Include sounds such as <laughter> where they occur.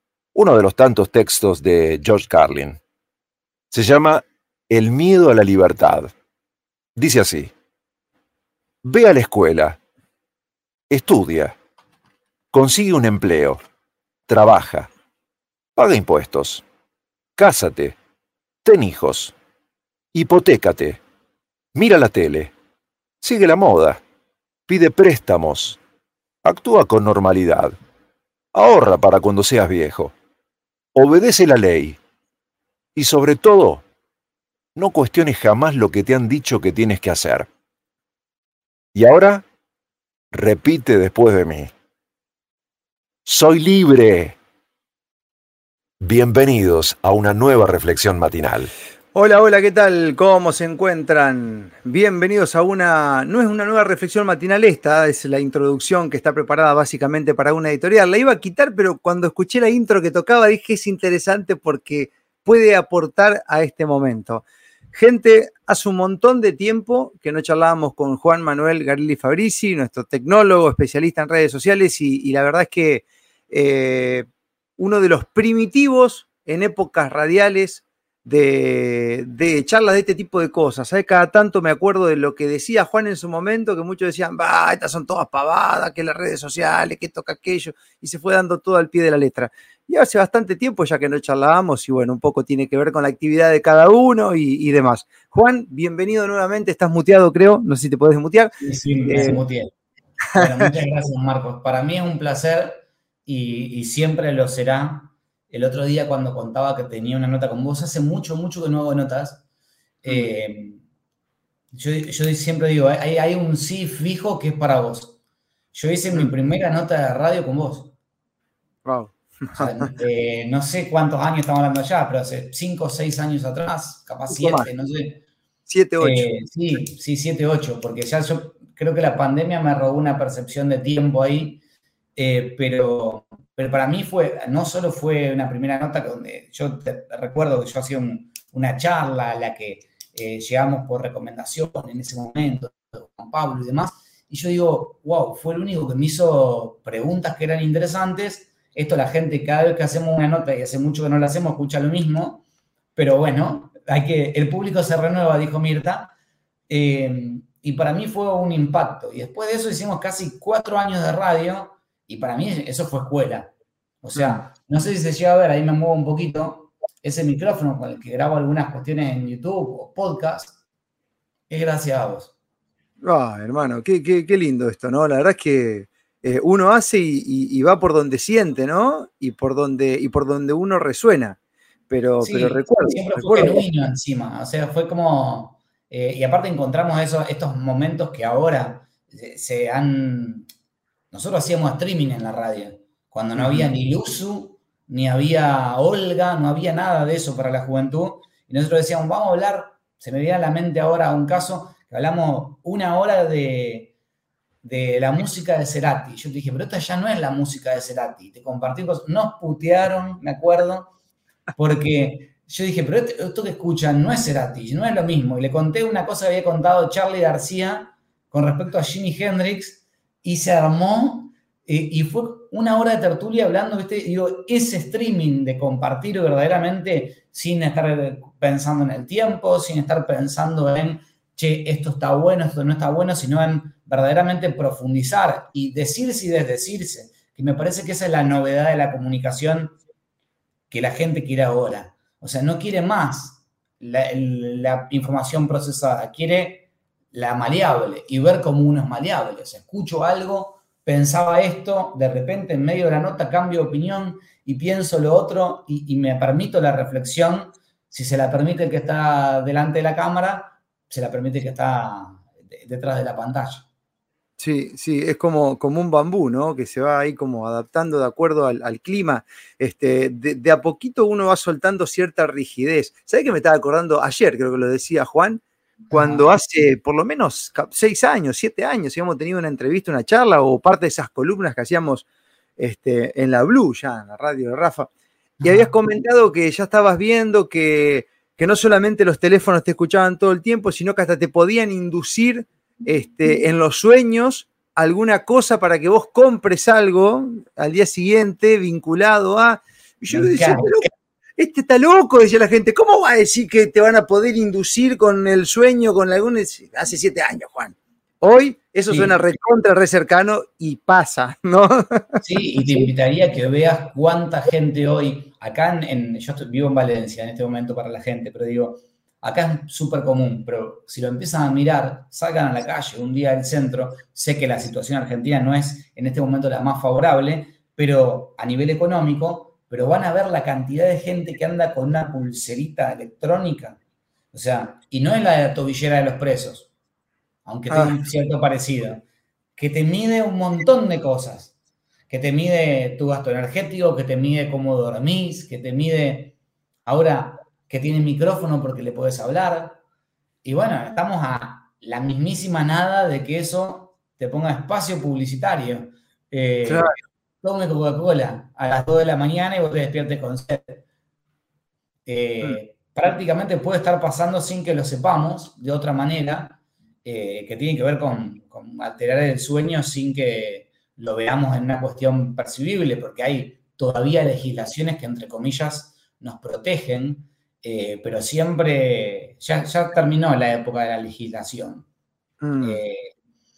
uno de los tantos textos de George Carlin. Se llama El miedo a la libertad. Dice así, ve a la escuela, estudia, consigue un empleo, trabaja, paga impuestos, cásate, ten hijos, hipotécate, mira la tele, sigue la moda, pide préstamos, actúa con normalidad, ahorra para cuando seas viejo, obedece la ley y sobre todo, no cuestiones jamás lo que te han dicho que tienes que hacer. Y ahora, repite después de mí. Soy libre. Bienvenidos a una nueva reflexión matinal. Hola, hola, ¿qué tal? ¿Cómo se encuentran? Bienvenidos a una, no es una nueva reflexión matinal esta, es la introducción que está preparada básicamente para una editorial. La iba a quitar, pero cuando escuché la intro que tocaba dije es interesante porque puede aportar a este momento. Gente, hace un montón de tiempo que no charlábamos con Juan Manuel Garilli Fabrici, nuestro tecnólogo, especialista en redes sociales, y, la verdad es que eh, uno de los primitivos en épocas radiales de, charlas de este tipo de cosas. Cada tanto me acuerdo de lo que decía Juan en su momento, que muchos decían, va, estas son todas pavadas, que las redes sociales, que toca aquello, y se fue dando todo al pie de la letra. Y hace bastante tiempo ya que no charlábamos y bueno, un poco tiene que ver con la actividad de cada uno y, demás. Juan, bienvenido nuevamente, estás muteado creo, no sé si te puedes mutear. Sí, sí, me eh, muteé. Bueno, muchas gracias Marcos. Para mí es un placer y, siempre lo será. El otro día cuando contaba que tenía una nota con vos, hace mucho, mucho que no hago notas. Eh, yo, siempre digo, hay, hay un sí fijo que es para vos. Yo hice mi primera nota de radio con vos. Wow. Eh, no sé cuántos años estamos hablando ya, pero hace 5 o 6 años atrás, capaz 7, no sé. 7, 8. Eh, sí, sí, 7, 8, porque ya yo creo que la pandemia me robó una percepción de tiempo ahí, pero, pero para mí fue, no solo fue una primera nota donde yo recuerdo que yo hacía una charla a la que llegamos por recomendación en ese momento, con Pablo y demás, y yo digo, wow, fue el único que me hizo preguntas que eran interesantes esto la gente, cada vez que hacemos una nota, y hace mucho que no la hacemos, escucha lo mismo, pero bueno, hay que, el público se renueva, dijo Mirta, eh, y para mí fue un impacto. Y después de eso hicimos casi cuatro años de radio, y para mí eso fue escuela. O sea, no sé si se llega a ver, ahí me muevo un poquito, ese micrófono con el que grabo algunas cuestiones en YouTube o podcast, es gracias a vos. Ah, hermano, qué, qué, qué lindo esto, ¿no? La verdad es que eh, uno hace y, va por donde siente, ¿no? Y por donde, y por donde uno resuena. Pero, pero recuerdo. Siempre fue genuino encima. O sea, fue como. Eh, y aparte encontramos eso, estos momentos que ahora se, han. Nosotros hacíamos streaming en la radio, cuando no había ni Luzu, ni había Olga, no había nada de eso para la juventud. Y nosotros decíamos, vamos a hablar, se me viene a la mente ahora un caso, que hablamos una hora de, de la música de Cerati. Yo te dije, pero esta ya no es la música de Cerati. Te compartí cosas. Nos putearon, me acuerdo, porque yo dije, pero este, esto que escuchan no es Cerati, no es lo mismo. Y le conté una cosa que había contado Charlie García con respecto a Jimi Hendrix y se armó eh, y fue una hora de tertulia hablando, ¿viste? Digo, ese streaming de compartir verdaderamente sin estar pensando en el tiempo, sin estar pensando en che, esto está bueno, esto no está bueno, sino en verdaderamente profundizar y decirse y desdecirse, que me parece que esa es la novedad de la comunicación que la gente quiere ahora. O sea, no quiere más la, información procesada, quiere la maleable y ver cómo uno es maleable. Escucho algo, pensaba esto, de repente en medio de la nota cambio de opinión y pienso lo otro y, me permito la reflexión, si se la permite el que está delante de la cámara, se la permite que está detrás de la pantalla. Sí, sí, es como, como un bambú, ¿no? Que se va ahí como adaptando de acuerdo al, clima. Este, de, a poquito uno va soltando cierta rigidez. ¿Sabes que me estaba acordando ayer, creo que lo decía Juan? Cuando hace por lo menos seis años, siete años, habíamos tenido una entrevista, una charla o parte de esas columnas que hacíamos este, en la Blue, ya en la radio de Rafa, y habías comentado que ya estabas viendo que que no solamente los teléfonos te escuchaban todo el tiempo, sino que hasta te podían inducir este, en los sueños alguna cosa para que vos compres algo al día siguiente vinculado a... Y yo le decía, este está loco, decía la gente, ¿cómo va a decir que te van a poder inducir con el sueño, con algún... Hace siete años, Juan. Hoy eso suena recontra, re cercano y pasa, ¿no? <laughs> Sí, y te invitaría a que veas cuánta gente hoy, acá en, yo vivo en Valencia en este momento para la gente, pero digo, acá es súper común, pero si lo empiezan a mirar, salgan a la calle un día del centro, sé que la situación argentina no es en este momento la más favorable, pero a nivel económico, pero van a ver la cantidad de gente que anda con una pulserita electrónica, o sea, y no es la tobillera de los presos, aunque tenga un ah. cierto parecido, que te mide un montón de cosas, que te mide tu gasto energético, que te mide cómo dormís, que te mide ahora que tiene micrófono porque le puedes hablar. Y bueno, estamos a la mismísima nada de que eso te ponga espacio publicitario. Eh, Tome Coca-Cola a las 2 de la mañana y vos te despiertes con sed. Eh, mm. Prácticamente puede estar pasando sin que lo sepamos de otra manera eh, que tiene que ver con, alterar el sueño sin que lo veamos en una cuestión percibible, porque hay todavía legislaciones que, entre comillas, nos protegen, eh, pero siempre, ya, terminó la época de la legislación. Mm.